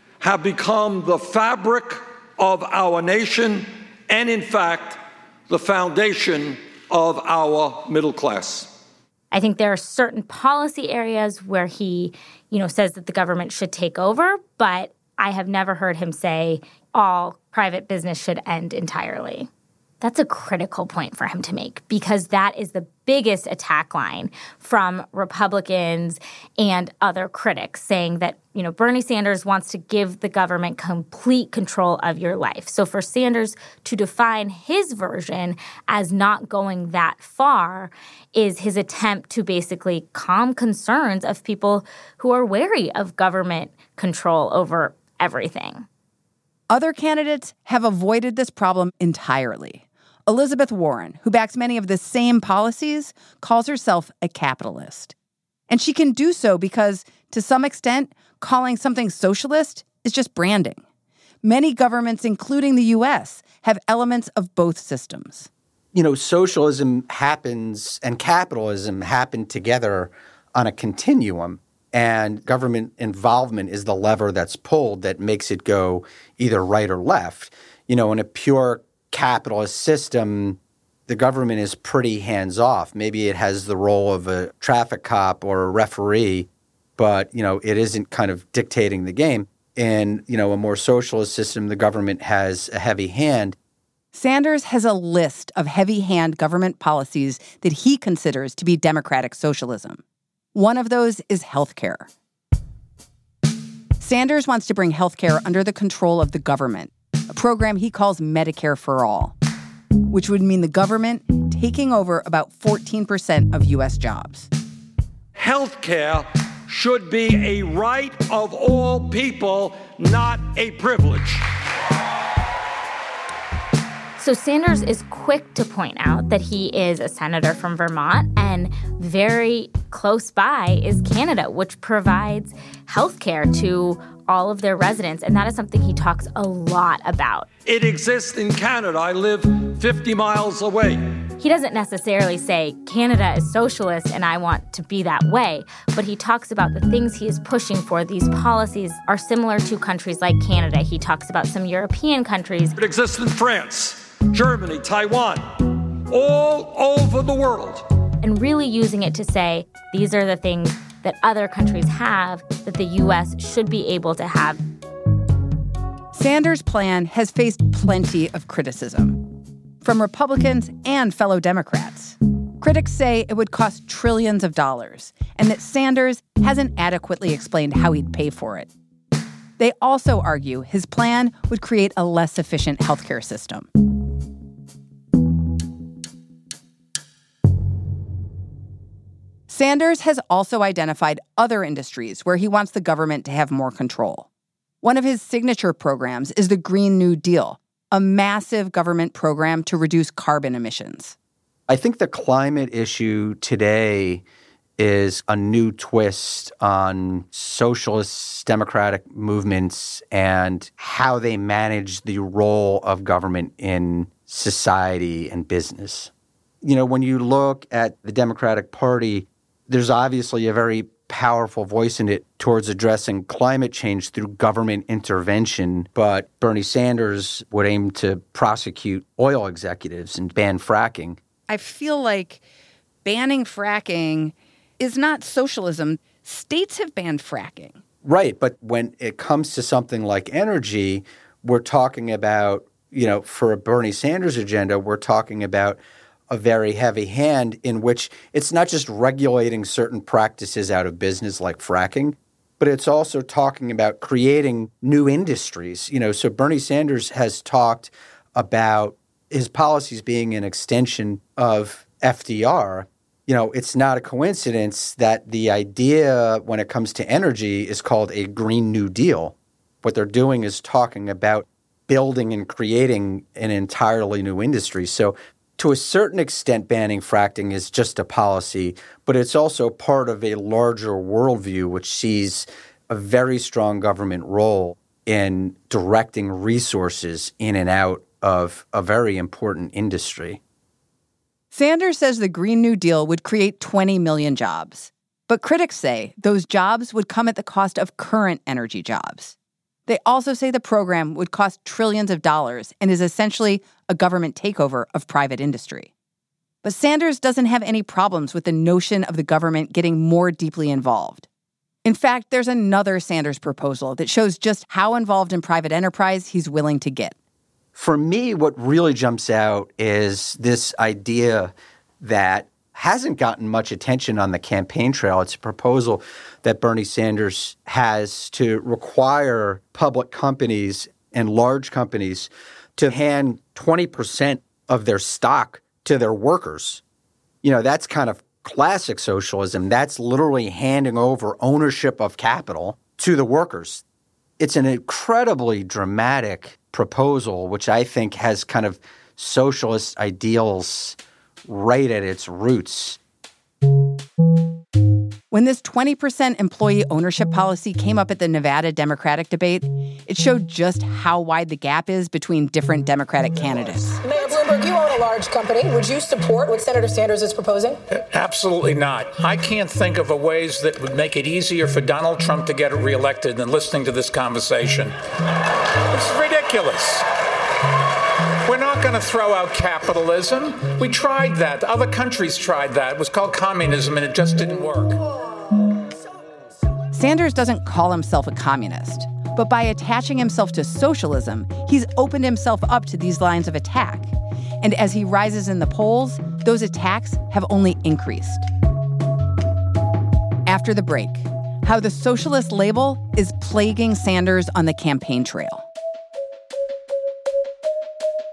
have become the fabric of our nation and, in fact, the foundation of our middle class. I think there are certain policy areas where he, you know, says that the government should take over, but I have never heard him say all private business should end entirely. That's a critical point for him to make because that is the biggest attack line from Republicans and other critics saying that, you know, Bernie Sanders wants to give the government complete control of your life. So for Sanders to define his version as not going that far is his attempt to basically calm concerns of people who are wary of government control over everything. Other candidates have avoided this problem entirely. Elizabeth Warren, who backs many of the same policies, calls herself a capitalist. And she can do so because, to some extent, calling something socialist is just branding. Many governments, including the US, have elements of both systems. You know, socialism happens and capitalism happen together on a continuum. And government involvement is the lever that's pulled that makes it go either right or left. You know, in a pure capitalist system, the government is pretty hands off. Maybe it has the role of a traffic cop or a referee, but you know, it isn't kind of dictating the game. In, you know, a more socialist system, the government has a heavy hand. Sanders has a list of heavy hand government policies that he considers to be democratic socialism. One of those is health care. Sanders wants to bring health care under the control of the government a program he calls Medicare for All, which would mean the government taking over about 14% of U.S. jobs. Health care should be a right of all people, not a privilege. So Sanders is quick to point out that he is a senator from Vermont, and very close by is Canada, which provides health care to all of their residents. And that is something he talks a lot about. It exists in Canada. I live 50 miles away. He doesn't necessarily say Canada is socialist and I want to be that way, but he talks about the things he is pushing for. These policies are similar to countries like Canada. He talks about some European countries. It exists in France, Germany, Taiwan, all over the world. And really using it to say these are the things that other countries have that the U.S. should be able to have. Sanders' plan has faced plenty of criticism from Republicans and fellow Democrats. Critics say it would cost trillions of dollars and that Sanders hasn't adequately explained how he'd pay for it. They also argue his plan would create a less efficient healthcare system. Sanders has also identified other industries where he wants the government to have more control. One of his signature programs is the Green New Deal, a massive government program to reduce carbon emissions. I think the climate issue today is a new twist on socialist democratic movements and how they manage the role of government in society and business. You know, when you look at the Democratic Party, there's obviously a very powerful voice in it towards addressing climate change through government intervention. But Bernie Sanders would aim to prosecute oil executives and ban fracking. I feel like banning fracking is not socialism. States have banned fracking. Right. But when it comes to something like energy, we're talking about, you know, for a Bernie Sanders agenda, we're talking about a very heavy hand in which it's not just regulating certain practices out of business like fracking, but it's also talking about creating new industries. You know, so Bernie Sanders has talked about his policies being an extension of FDR. You know, it's not a coincidence that the idea when it comes to energy is called a Green New Deal. What they're doing is talking about building and creating an entirely new industry. So to a certain extent, banning fracking is just a policy, but it's also part of a larger worldview which sees a very strong government role in directing resources in and out of a very important industry. Sanders says the Green New Deal would create 20 million jobs. But critics say those jobs would come at the cost of current energy jobs. They also say the program would cost trillions of dollars and is essentially a government takeover of private industry. But Sanders doesn't have any problems with the notion of the government getting more deeply involved. In fact, there's another Sanders proposal that shows just how involved in private enterprise he's willing to get. For me, what really jumps out is this idea that hasn't gotten much attention on the campaign trail. It's a proposal that Bernie Sanders has to require public companies and large companies to hand 20% of their stock to their workers. You know, that's kind of classic socialism. That's literally handing over ownership of capital to the workers. It's an incredibly dramatic proposal, which I think has kind of socialist ideals right at its roots. When this 20% employee ownership policy came up at the Nevada Democratic debate, it showed just how wide the gap is between different Democratic candidates. Mayor Bloomberg, you own a large company. Would you support what Senator Sanders is proposing? Uh, absolutely not. I can't think of a ways that would make it easier for Donald Trump to get reelected than listening to this conversation. It's ridiculous. We're not going to throw out capitalism. We tried that. Other countries tried that. It was called communism, and it just didn't work. Sanders doesn't call himself a communist, but by attaching himself to socialism, he's opened himself up to these lines of attack. And as he rises in the polls, those attacks have only increased. After the break, how the socialist label is plaguing Sanders on the campaign trail.